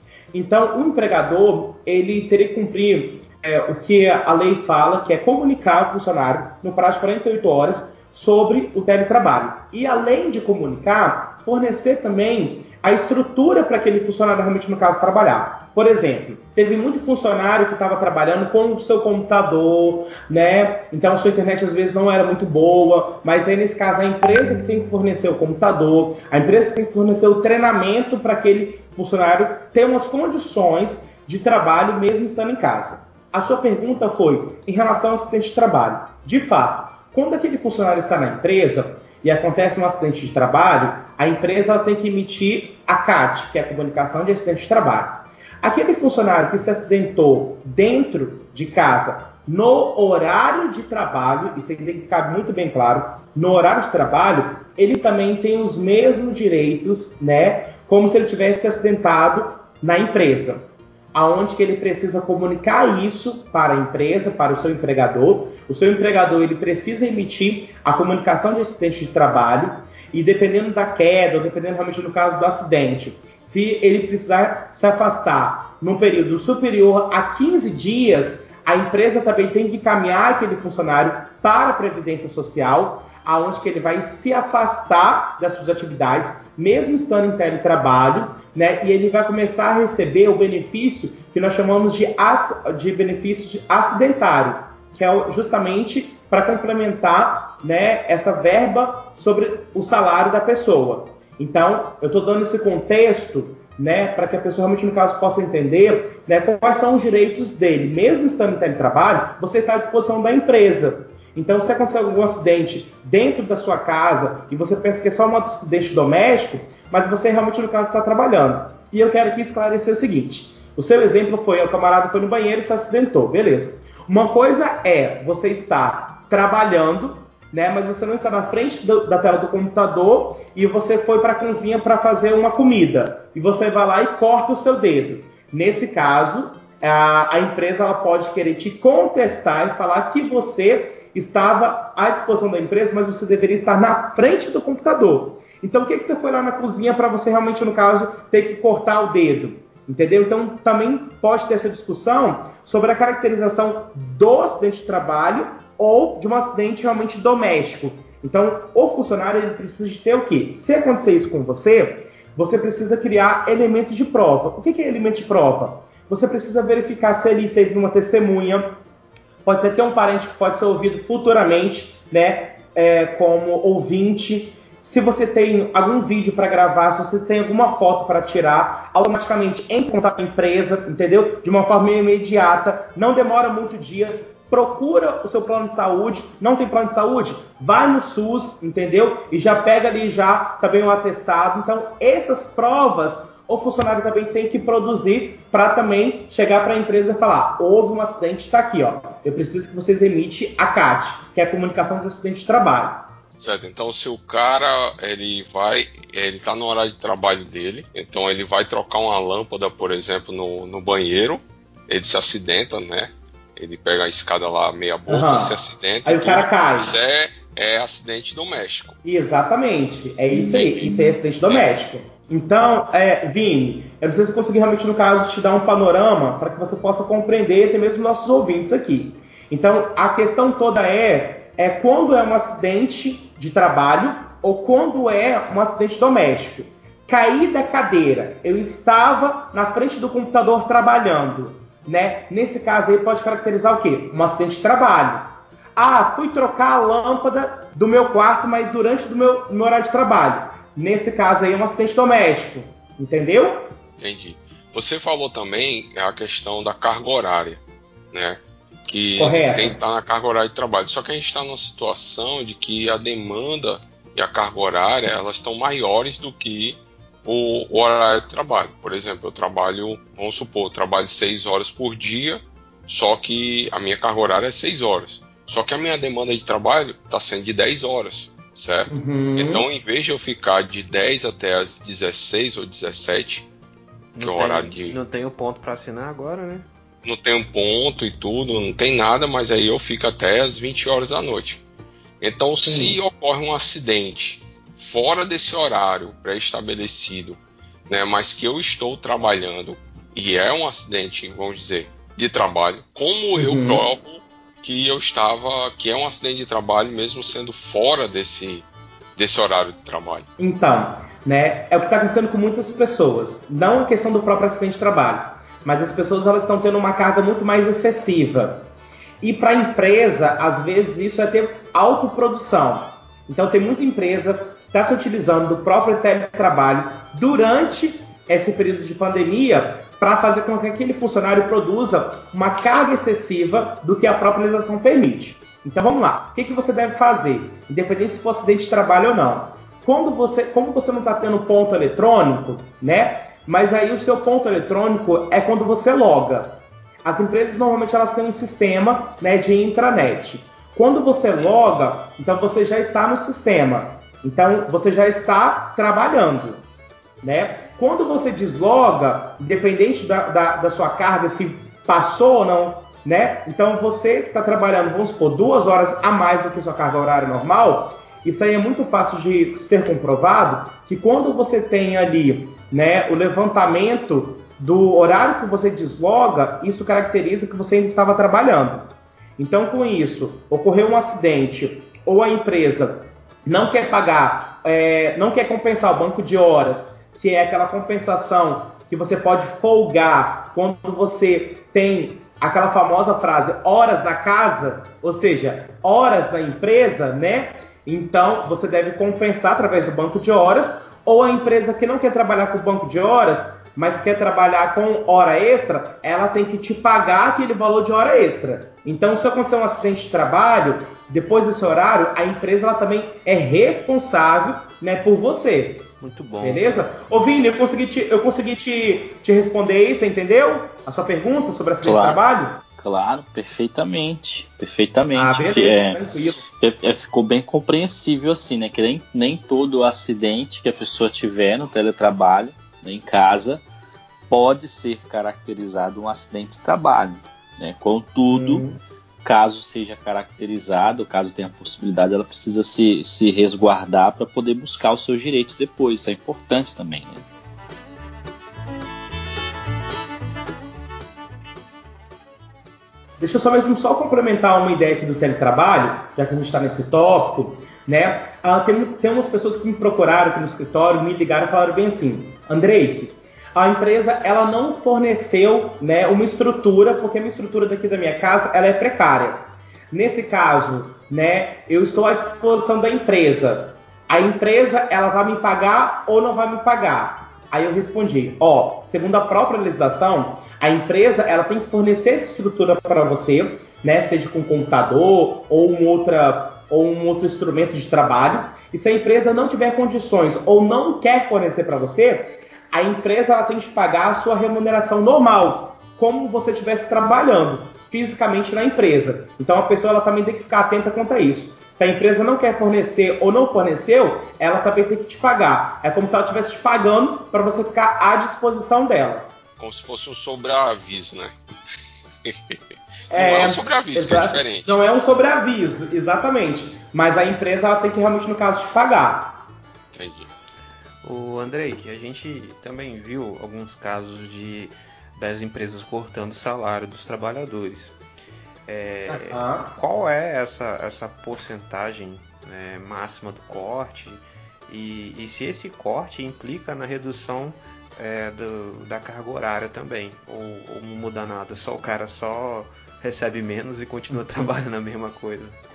Então, o empregador, ele teria que cumprir é, o que a lei fala, que é comunicar ao funcionário, no prazo de 48 horas, sobre o teletrabalho. E, além de comunicar, fornecer também a estrutura para aquele funcionário realmente, no caso, trabalhar. Por exemplo, teve muito funcionário que estava trabalhando com o seu computador, né? Então a sua internet às vezes não era muito boa, mas aí nesse caso a empresa que tem que fornecer o computador, a empresa que tem que fornecer o treinamento para aquele funcionário ter umas condições de trabalho mesmo estando em casa. A sua pergunta foi em relação ao acidente de trabalho. De fato, quando aquele funcionário está na empresa, e acontece um acidente de trabalho, a empresa tem que emitir a CAT, que é a comunicação de acidente de trabalho. Aquele funcionário que se acidentou dentro de casa, no horário de trabalho, isso tem que ficar muito bem claro, no horário de trabalho, ele também tem os mesmos direitos, né, como se ele tivesse acidentado na empresa aonde que ele precisa comunicar isso para a empresa, para o seu empregador. O seu empregador ele precisa emitir a comunicação de acidente de trabalho e dependendo da queda, ou dependendo realmente no caso do acidente, se ele precisar se afastar num período superior a 15 dias, a empresa também tem que encaminhar aquele funcionário para a previdência social, aonde que ele vai se afastar das suas atividades, mesmo estando em teletrabalho, né? E ele vai começar a receber o benefício que nós chamamos de, de benefício acidentário, que é justamente para complementar, né, essa verba sobre o salário da pessoa. Então, eu estou dando esse contexto, né, para que a pessoa realmente, no caso, possa entender, né, quais são os direitos dele. Mesmo estando em teletrabalho, você está à disposição da empresa. Então, se acontecer algum acidente dentro da sua casa e você pensa que é só um acidente doméstico, mas você realmente, no caso, está trabalhando. E eu quero aqui esclarecer o seguinte: o seu exemplo foi o camarada foi no banheiro e se acidentou, beleza. Uma coisa é você estar trabalhando, né, mas você não está na frente do, da tela do computador e você foi para a cozinha para fazer uma comida e você vai lá e corta o seu dedo. Nesse caso, a, a empresa ela pode querer te contestar e falar que você estava à disposição da empresa, mas você deveria estar na frente do computador. Então, o que, que você foi lá na cozinha para você realmente, no caso, ter que cortar o dedo? Entendeu? Então, também pode ter essa discussão sobre a caracterização do acidente de trabalho ou de um acidente realmente doméstico. Então, o funcionário ele precisa de ter o quê? Se acontecer isso com você, você precisa criar elementos de prova. O que é elemento de prova? Você precisa verificar se ele teve uma testemunha, pode ser até um parente que pode ser ouvido futuramente, né, é, como ouvinte. Se você tem algum vídeo para gravar, se você tem alguma foto para tirar, automaticamente entre contato com a empresa, entendeu? De uma forma imediata, não demora muito dias. Procura o seu plano de saúde. Não tem plano de saúde? Vai no SUS, entendeu? E já pega ali já também o um atestado. Então, essas provas o funcionário também tem que produzir para também chegar para a empresa e falar: houve um acidente, está aqui, ó. Eu preciso que vocês emitem a CAT, que é a comunicação do acidente de trabalho. Certo, então se o cara ele vai, ele está no horário de trabalho dele, então ele vai trocar uma lâmpada, por exemplo, no, no banheiro, ele se acidenta, né? Ele pega a escada lá meia boca, uhum. se acidenta. Aí o cara cai. Isso é, é acidente doméstico. Exatamente, é isso aí, isso é acidente doméstico. Então, é, Vini, eu preciso conseguir realmente, no caso, te dar um panorama para que você possa compreender, até mesmo nossos ouvintes aqui. Então, a questão toda é, é quando é um acidente de trabalho ou quando é um acidente doméstico. Caí da cadeira, eu estava na frente do computador trabalhando, né? Nesse caso aí pode caracterizar o quê? Um acidente de trabalho. Ah, fui trocar a lâmpada do meu quarto, mas durante do meu, meu horário de trabalho Nesse caso aí, é um acidente doméstico. Entendeu? Entendi. Você falou também a questão da carga horária, né? Que Correto. tem que estar na carga horária de trabalho. Só que a gente está numa situação de que a demanda e a carga horária elas estão maiores do que o, o horário de trabalho. Por exemplo, eu trabalho, vamos supor, eu trabalho 6 horas por dia, só que a minha carga horária é 6 horas. Só que a minha demanda de trabalho está sendo de 10 horas. certo? Uhum. Então, em vez de eu ficar de 10 até as 16 ou 17, que é o tem, horário de. Não tem o ponto para assinar agora, né? Não tem um ponto e tudo, não tem nada, mas aí eu fico até as 20 horas da noite. Então, se ocorre um acidente fora desse horário pré-estabelecido, né, mas que eu estou trabalhando e é um acidente, vamos dizer, de trabalho, como eu Uhum. provo que eu estava, que é um acidente de trabalho mesmo sendo fora desse desse horário de trabalho? Então, né, é o que está acontecendo com muitas pessoas. Não a questão do próprio acidente de trabalho, mas as pessoas elas estão tendo uma carga muito mais excessiva. E para a empresa, às vezes isso é ter autoprodução. Então tem muita empresa está se utilizando do próprio teletrabalho durante esse período de pandemia para fazer com que aquele funcionário produza uma carga excessiva do que a própria legislação permite. Então vamos lá. O que, que você deve fazer, independente se for acidente de trabalho ou não? Quando você, como você não está tendo ponto eletrônico, né? Mas aí o seu ponto eletrônico é quando você loga. As empresas normalmente elas têm um sistema né, de intranet. Quando você loga, então você já está no sistema. Então você já está trabalhando. Né? Quando você desloga, independente da, da, da sua carga, se passou ou não, né? Então você está trabalhando, vamos supor, duas horas a mais do que sua carga horária normal. Isso aí é muito fácil de ser comprovado que quando você tem ali né, o levantamento do horário que você desloga, isso caracteriza que você ainda estava trabalhando. Então, com isso, ocorreu um acidente ou a empresa não quer pagar, é, não quer compensar o banco de horas, que é aquela compensação que você pode folgar quando você tem aquela famosa frase horas na casa, ou seja, horas na empresa, né? Então, você deve compensar através do banco de horas, ou a empresa que não quer trabalhar com o banco de horas, mas quer trabalhar com hora extra, ela tem que te pagar aquele valor de hora extra. Então, se acontecer um acidente de trabalho, depois desse horário, a empresa ela também é responsável né, por você. Muito bom. Beleza? Ô Vini, eu consegui, te, eu consegui te, te responder você entendeu? A sua pergunta sobre acidente Claro. de trabalho? Claro, perfeitamente. Perfeitamente. Ah, beleza, É, tranquilo. é- é- ficou bem compreensível assim, né? Que nem, nem todo acidente que a pessoa tiver no teletrabalho, né, em casa, pode ser caracterizado um acidente de trabalho. Né? Contudo, Hum. Caso seja caracterizado, caso tenha possibilidade, ela precisa se, se resguardar para poder buscar os seus direitos depois. Isso é importante também, né? Deixa eu só mesmo só complementar uma ideia aqui do teletrabalho, já que a gente está nesse tópico, né? Ah, tem, tem umas pessoas que me procuraram aqui no escritório, me ligaram e falaram bem assim, Andrei, a empresa ela não forneceu né, uma estrutura, porque a minha estrutura daqui da minha casa ela é precária. Nesse caso, né, eu estou à disposição da empresa. A empresa ela vai me pagar ou não vai me pagar? Aí eu respondi, ó, segundo a própria legislação, a empresa ela tem que fornecer essa estrutura para você, né, seja com computador ou um outra ou um outro instrumento de trabalho. E se a empresa não tiver condições ou não quer fornecer para você, a empresa ela tem que pagar a sua remuneração normal, como você estivesse trabalhando fisicamente na empresa. Então a pessoa ela também tem que ficar atenta quanto a isso. Se a empresa não quer fornecer ou não forneceu, ela também tem que te pagar. É como se ela estivesse te pagando para você ficar à disposição dela. Como se fosse um sobreaviso, né? É, não é um sobreaviso, que é diferente. Não é um sobreaviso, exatamente. Mas a empresa ela tem que realmente, no caso, te pagar. Entendi. O Andrei, que a gente também viu alguns casos de das empresas cortando o salário dos trabalhadores. É, Aham. qual é essa, essa porcentagem né, máxima do corte e, e se esse corte implica na redução é, do- da carga horária também ou, ou não muda nada, só o cara só recebe menos e continua trabalhando a mesma coisa.